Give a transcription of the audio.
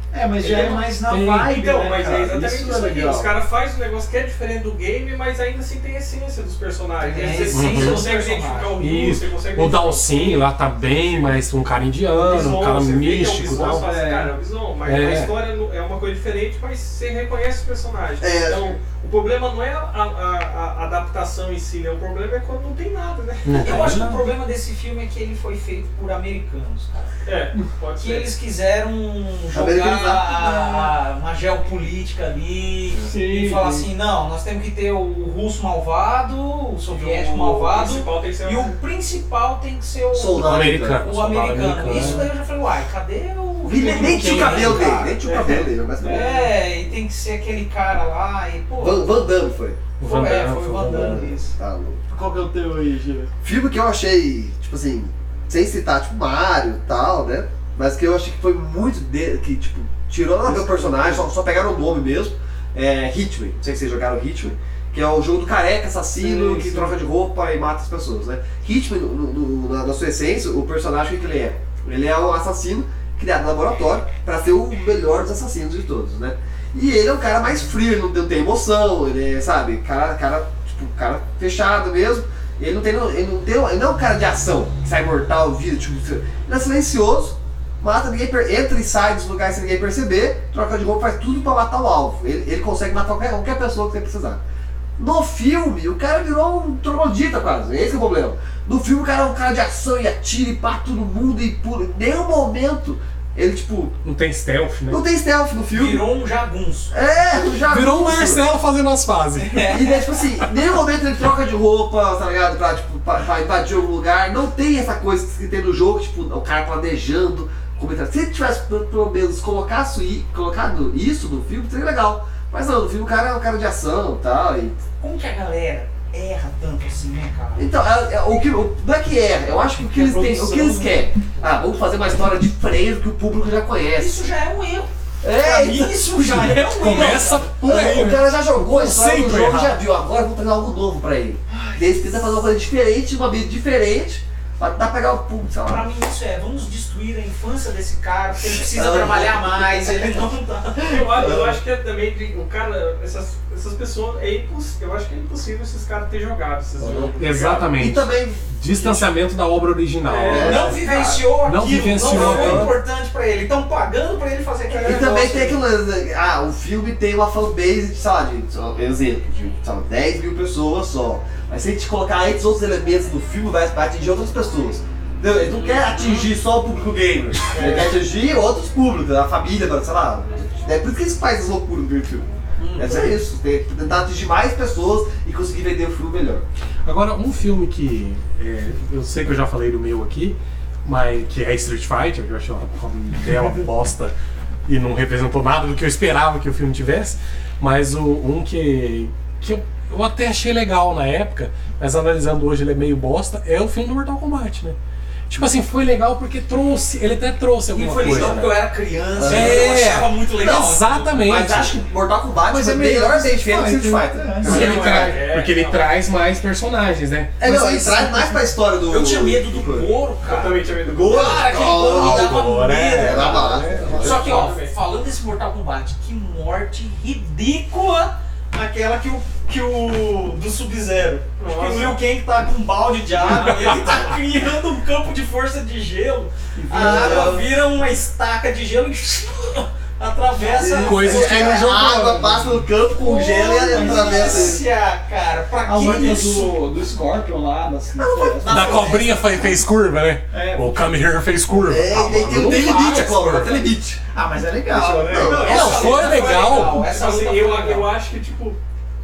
É, mas já Ele é é- mais na Tem. vibe. Então, né, mas cara? é exatamente Isso isso, é aí. legal. Os caras fazem um negócio que é diferente do game, mas ainda assim tem a essência dos personagens. Tem a Você- essência Você dos consegue personagens. identificar o Ryu, Isso. você consegue O Dalsin lá tá bem, mas um cara indiano, um cara místico e Você vê que é o Bison, tal. você fala assim, cara, é o Bison, mas É. a história não- é uma coisa diferente, mas você reconhece o personagem. É, então, o problema não é a, a- a- a adaptação em si, né? O problema é quando não tem nada, né? Não tem Eu acho que o nada. problema desse filme é que ele foi feito por americanos, cara. É, pode Que ser. eles quiseram jogar Americanizar. a- a- uma geopolítica ali Sim. e falar assim, não, nós temos que ter o russo malvado, o soviético é malvado principal tem que ser e o principal tem que ser o, Soldado Americano. o soldado americano. americano. né? Isso daí eu já falei, uai, cadê o... Nem, nem, nem tinha o cabelo cara? dele, nem tinha o cabelo dele, mas não. É, e tem que ser aquele cara lá e pô... Van, Van Damme foi. O Van é, Damme, foi o o Van Damme isso. Tá louco. Qual que é o teu aí, Gil? Filme que eu achei, tipo assim, sem citar, tipo, Mario e tal, né? Mas que eu achei que foi muito. De... que, tipo, tirou nada a ver o personagem, só, só pegaram o nome mesmo. É Hitman, não sei se vocês jogaram Hitman, que é o jogo do careca assassino Sim, que sim. troca de roupa e mata as pessoas, né? Hitman, no- no- na, na sua essência, o personagem o que que ele é? Ele é um assassino criado no laboratório pra ser o melhor dos assassinos de todos, né? E ele é um cara mais frio, ele não tem- não tem emoção, ele é, sabe, cara, cara, tipo, cara fechado mesmo. Ele não tem, ele não tem, ele não é um cara de ação, que sai mortal, vida, tipo, ele é silencioso, mata ninguém, per- entra e sai dos lugares sem ninguém perceber, troca de roupa, faz tudo pra matar o alvo. Ele, ele consegue matar qualquer, qualquer pessoa que você precisar. No filme, o cara virou um troglodita quase, esse é o problema. No filme, o cara é um cara de ação e atira e pata todo mundo e pula. Em nenhum momento ele, tipo, Não tem stealth, né? não tem stealth no filme. Virou um jagunço. É, no jagunço. Virou um Marcelo fazendo as fases. E daí, tipo assim, em nenhum momento ele troca de roupa, tá ligado? Pra, tipo, pra, pra invadir algum lugar. Não tem essa coisa que tem no jogo, tipo, o cara planejando, comentando. Se ele tivesse, pelo- pelo menos, colocasse i- colocado isso no filme, seria legal. Mas não, no filme o cara é um cara de ação e tal, e Como que a galera erra tanto assim, né, cara? Então, é- é- o que, o, não é que erra, eu acho que o que, É eles, têm, o que produção, eles né? querem. Ah, vamos fazer uma história de freio que o público já conhece. Isso já é um erro. É, então, Isso já é um É, erro. Começa por aí. né? o cara já jogou a história do É, Sempre jogo, errado. já viu, agora vamos trazer algo novo pra ele. E eles tentam fazer uma coisa diferente, uma vida diferente, pra tentar pegar o público, sei Pra lá. mim isso é, vamos destruir a infância desse cara, porque ele precisa Ah. trabalhar mais, ele não tá. Eu, acho- eu acho que é também de- o cara, essas, essas pessoas, é impossível, eu acho que é impossível esses caras terem jogado esses jogos. tá ligado? E Exatamente. também, Distanciamento da obra original. É. Então- Não vivenciou Não aquilo, vivenciou, não foi cara. importante pra ele. Estão pagando pra ele fazer aquele e também negócio. tem aquilo, né, ah, o filme tem uma fanbase de, sei lá, de, só, exemplo, de sei lá, 10 mil pessoas só. Mas se a gente colocar esses outros elementos do filme, vai, vai atingir outras pessoas. Entendeu? Ele não quer atingir só o público gamer, ele quer atingir outros públicos, a família, sei lá. É por isso que eles fazem essas loucuras do filme. É só isso, tem que tentar atingir mais pessoas e conseguir vender o filme melhor. Agora, um filme que é, eu sei que eu já falei do meu aqui, mas que é Street Fighter, que eu achei uma, uma bela bosta e não representou nada do que eu esperava que o filme tivesse, mas o, um que, que eu, eu até achei legal na época, mas analisando hoje ele é meio bosta, é o filme do Mortal Kombat, né? Tipo assim, foi legal porque trouxe, ele até trouxe alguma E foi legal coisa. né? porque eu era criança, É. eu achava muito legal. Exatamente. Mas acho que Mortal Kombat Mas foi é melhor melhor Street Fighter que Street Fighter. É. Porque ele, Não, tra- é, porque ele não. traz mais personagens, né? É, Mas não, aí- ele traz mais pra história do. Eu tinha medo do couro, Eu cara. também tinha medo do Gol. Cara, aquele couro me dava Agora é- medo. Era bala. Só que, ó, falando desse Mortal Kombat, que morte ridícula aquela que o. Que o. do Sub-Zero. Tipo, Nossa. o Liu Kang tá com um balde de água, ele tá criando um campo de força de gelo. A Ah, água vira uma estaca de gelo e atravessa. Coisas que ele É, não jogou. a água passa no campo, congela e atravessa ele. Nossa, cara, pra A luta que isso? do, do Scorpion lá, nas na floresta. Da cobrinha fe- fez curva, né? É. O Come Here fez curva. É, Ah, e tem, tem, mano, tem não limite a faz cobra, curva. tem limite. Ah, mas é legal. né? Não, Não, Essa luta foi legal. Essa Assim, luta eu, foi legal. eu acho que, tipo,